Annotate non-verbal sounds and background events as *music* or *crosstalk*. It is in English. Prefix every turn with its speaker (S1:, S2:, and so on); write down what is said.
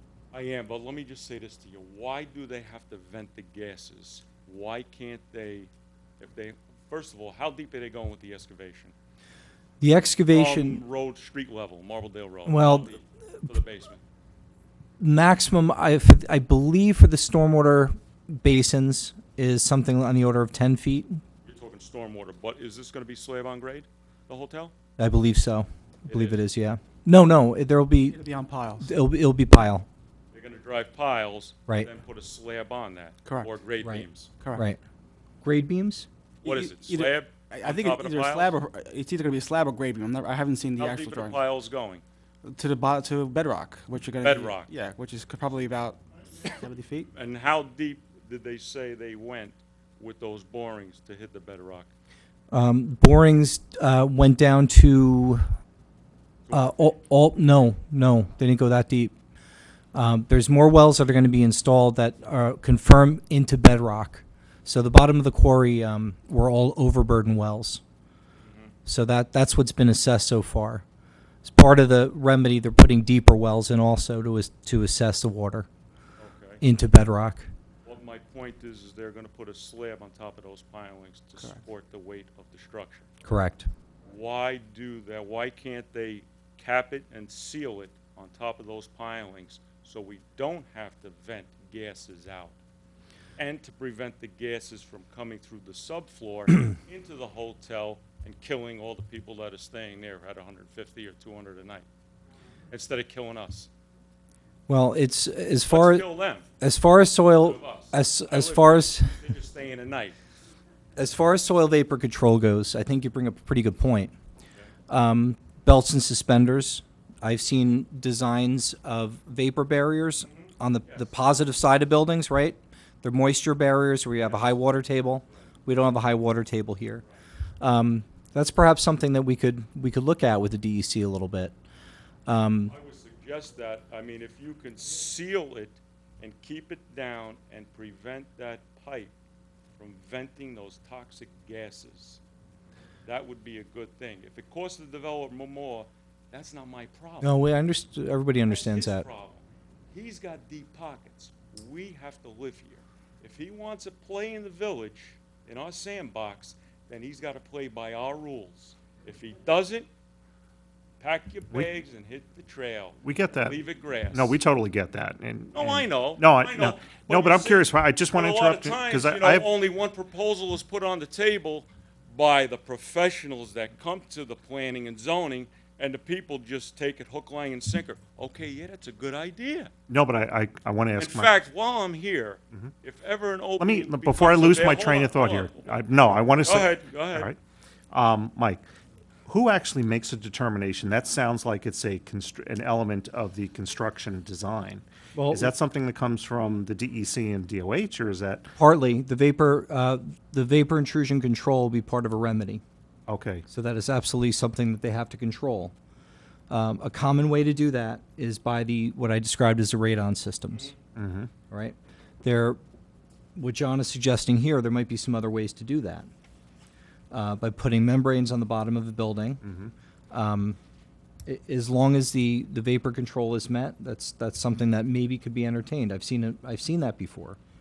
S1: I am, but let me just say this to you. Why do they have to vent the gases? Why can't they, if they, first of all, how deep are they going with the excavation?
S2: The
S1: From
S2: excavation
S1: Road, street level, Marbledale Road.
S2: Well,
S1: how deep To the basement.
S2: maximum, I, I believe, for the stormwater basins is something on the order of 10 feet.
S1: You're talking stormwater, but is this gonna be slab on grade, the hotel?
S2: I believe so. I
S1: It
S2: believe it
S1: is.
S2: is, yeah. No, no, it- there'll be,
S3: It'll be on piles.
S2: it'll, be- it'll be pile,
S1: They're gonna drive piles.
S2: Right.
S1: And then put a slab on that.
S3: Correct.
S1: Or grade
S2: Right.
S1: beams.
S3: Correct.
S2: right. Grade beams?
S1: What
S3: E-
S1: is it,
S3: either-
S1: slab?
S3: I I
S1: on
S3: think
S1: top
S3: it's
S1: of the
S3: either a
S1: piles?
S3: slab or, it's either gonna be a slab or grade beam. I'm never, I haven't seen the
S1: How
S3: actual
S1: deep are the
S3: drawing.
S1: piles going?
S3: To the bot, to bedrock, which you're gonna. be-
S1: Bedrock.
S3: Yeah, which is c- probably about seventy feet.
S1: And how deep did they say they went with those borings to hit the bedrock?
S2: Um, borings uh, went down to uh, all, all. No, no, they didn't go that deep. Um, there's more wells that are going to be installed that are confirmed into bedrock. So the bottom of the quarry um, were all overburden wells.
S1: Mm-hmm.
S2: So that that's what's been assessed so far. As part of the remedy, they're putting deeper wells in also to as, to assess the water
S1: Okay.
S2: into bedrock.
S1: Well, my point is, is they're gonna put a slab on top of those pilings to
S3: Correct.
S1: support the weight of the structure.
S2: Correct.
S1: Why do that? Why can't they cap it and seal it on top of those pilings so we don't have to vent gases out? And to prevent the gases from coming through the subfloor
S2: *clears throat*
S1: into the hotel and killing all the people that are staying there at 150 or 200 a night, instead of killing us.
S2: Well, it's as far
S1: Let's
S2: as
S1: kill them,
S2: as far as soil
S1: of us.
S2: as
S1: I
S2: as
S1: would-
S2: far as
S1: They're just staying a night.
S2: As far as soil vapor control goes, I think you bring up a pretty good point. Um, belts and suspenders. I've seen designs of vapor barriers on the, the positive side of buildings, right? They're moisture barriers where you have a high water table. We don't have a high water table here. Um, that's perhaps something that we could we could look at with the DEC a little bit. Um,
S1: I would suggest that, I mean, if you can seal it and keep it down and prevent that pipe from venting those toxic gases, that would be a good thing. If it costs the developer more, that's not my problem.
S2: no, we understand. Everybody
S1: That's
S2: understands
S1: his
S2: that.
S1: problem. He's got deep pockets. We have to live here. If he wants to play in the village, in our sandbox, then he's got to play by our rules. If he doesn't, pack your
S4: We-
S1: bags and hit the trail.
S4: We get that.
S1: Leave it grass.
S4: No, we totally get that. And
S1: No,
S4: and-
S1: I know.
S4: No, I,
S1: I know.
S4: no, no.
S1: But
S4: But
S1: you
S4: I'm
S1: see,
S4: curious. I just want to
S1: But a lot of
S4: interrupt you
S1: times,
S4: because
S1: you know,
S4: I have.
S1: only one proposal is put on the table by the professionals that come to the planning and zoning, and the people just take it hook, line, and sinker. Okay, yeah, that's a good idea.
S4: No, but I, I, I want to
S1: In
S4: ask my. Mm-hmm.
S1: fact, while I'm here, if ever an
S4: let me
S1: opening.
S4: before I
S1: becomes
S4: lose my
S1: available-
S4: train
S1: hold
S4: of
S1: on,
S4: thought here.
S1: hold on.
S4: I, no, I want
S1: Go
S4: to say.
S1: ahead, go ahead.
S4: All right, um, Mike. Who actually makes a determination? That sounds like it's a constr- an element of the construction design.
S2: Well-
S4: is that something that comes from the DEC and DOH, or is that
S2: Partly, the vapor uh, the vapor intrusion control will be part of a remedy.
S4: okay?
S2: So that is absolutely something that they have to control. Um, a common way to do that is by the what I described as the radon systems. Mm-hmm. Right? There, what John is suggesting here, there might be some other ways to do that uh, by putting membranes on the bottom of the building. Um, a- as long as the, the vapor control is met, that's that's something that maybe could be entertained. I've seen it. I've seen that before.